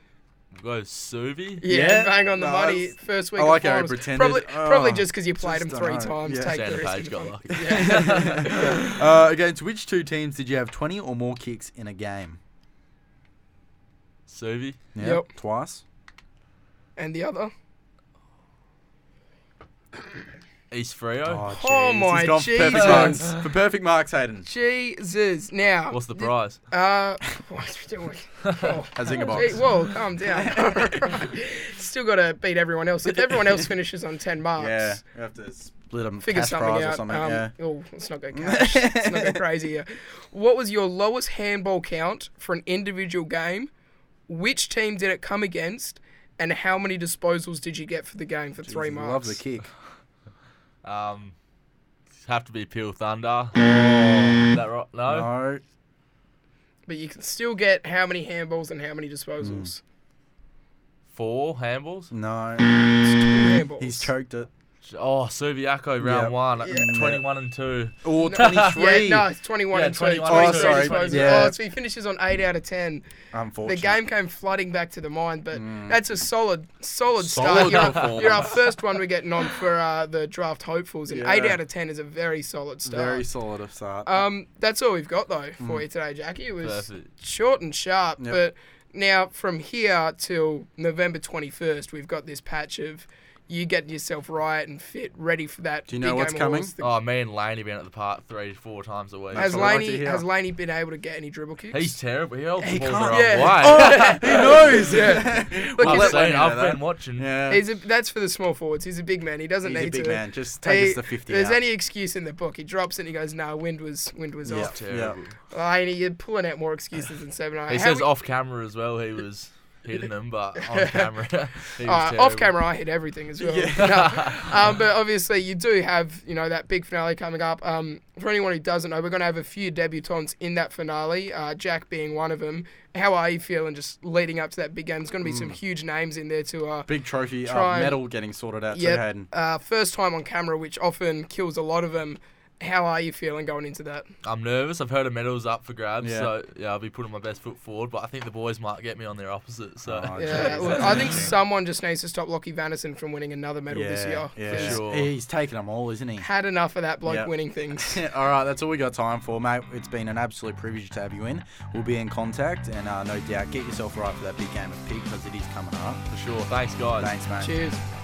go Suvi. Yeah, Yeah? bang on the No, money that's- first week. I like of how he finals. pretended, Probably, probably "Oh, just because you played just him three dunno." times. Yeah. Take Santa the risk. Page got lucky. Yeah. uh, against which two teams did you have 20 or more kicks in a game? Suvi. Yeah, Yep. Twice. and the other. East Freo. Oh, Oh jeez. my He's gone for perfect Jesus. marks. For perfect marks, Hayden. Jesus. Now. What's the th- prize? Uh, what we doing? Oh. A zinger Hey, box. whoa, calm down. Still got to beat everyone else. If everyone else finishes on 10 marks, Yeah, you have to split them figure cash something prize out. or something. um, yeah. Oh, let's not go cash. let's not go crazy here. What was your lowest handball count for an individual game? Which team did it come against? And how many disposals did you get for the game for three Jeez, marks? Loves a kick. Um, have to be Peel Thunder. Is that right? No. Oh. Uh, No. But you can still get how many handballs and how many disposals? Four handballs. No. It's two handballs. Hmm. He's choked it. Oh, Subiaco round Yeah. one, Yeah. 21 and two. Or No, 23. Yeah, no, it's 21 Yeah, and 21 22 and two. Oh, sorry, disposals. yeah. Oh, so he finishes on 8 out of 10. The Unfortunate. Mm. game came flooding back to the mind, but that's a solid, solid, Solid start. You're our, performance. you're our first one we're getting on for uh, the draft hopefuls, and 8 Yeah. out of 10 is a very solid start. Very solid of start. um, that's all we've got, though, for you today, Jackie. It was Perfect. short and sharp, Yep. but now from here till November 21st, we've got this patch of you getting yourself right and fit, ready for that. Do you know big what's game awards, coming? the Oh, me and Laney been at the park three, four times a week. That's Has what I like to Laney hear. has Laney been able to get any dribble kicks? He's terrible. He holds He the ball can't- Oh, the wrong yeah. way. he knows, yeah. Look, I've, he's, seen, a, Laney know I've that. been watching. yeah. he's a, that's for the small forwards. He's a big man. He doesn't He's a need big to. man. Just take He- us to 50 There's out. any excuse in the book. He drops it and he goes, "No, wind was wind was Yeah. off." Terrible. Laney, you're pulling out more excuses than seven. He says off camera as well. He was hitting them, but on camera, he Uh, was off terrible. camera, I hit everything as well. No. um, but obviously, you do have you know that big finale coming up. Um, for anyone who doesn't know, we're going to have a few debutantes in that finale. Uh, Jack being one of them. How are you feeling just leading up to that big game? There's going to be Mm. some huge names in there to uh, Big trophy uh, Try- medal getting sorted out Yep. too, Hayden. Uh, first time on camera, which often kills a lot of them. How are you feeling going into that? I'm nervous. I've heard a medal's up for grabs, Yeah. so yeah, I'll be putting my best foot forward. But I think the boys might get me on their opposite. So Oh, Yeah, jeez. look, I think someone just needs to stop Lockie Vanderson from winning another medal yeah, this year. Yeah. For sure. He's taking them all, isn't he? Had enough of that bloke Yep. winning things. all right, that's all we got time for, mate. It's been an absolute privilege to have you in. We'll be in contact, and uh, no doubt, get yourself right for that big game of pig because it is coming up. for sure. Thanks, guys. Thanks, mate. Cheers.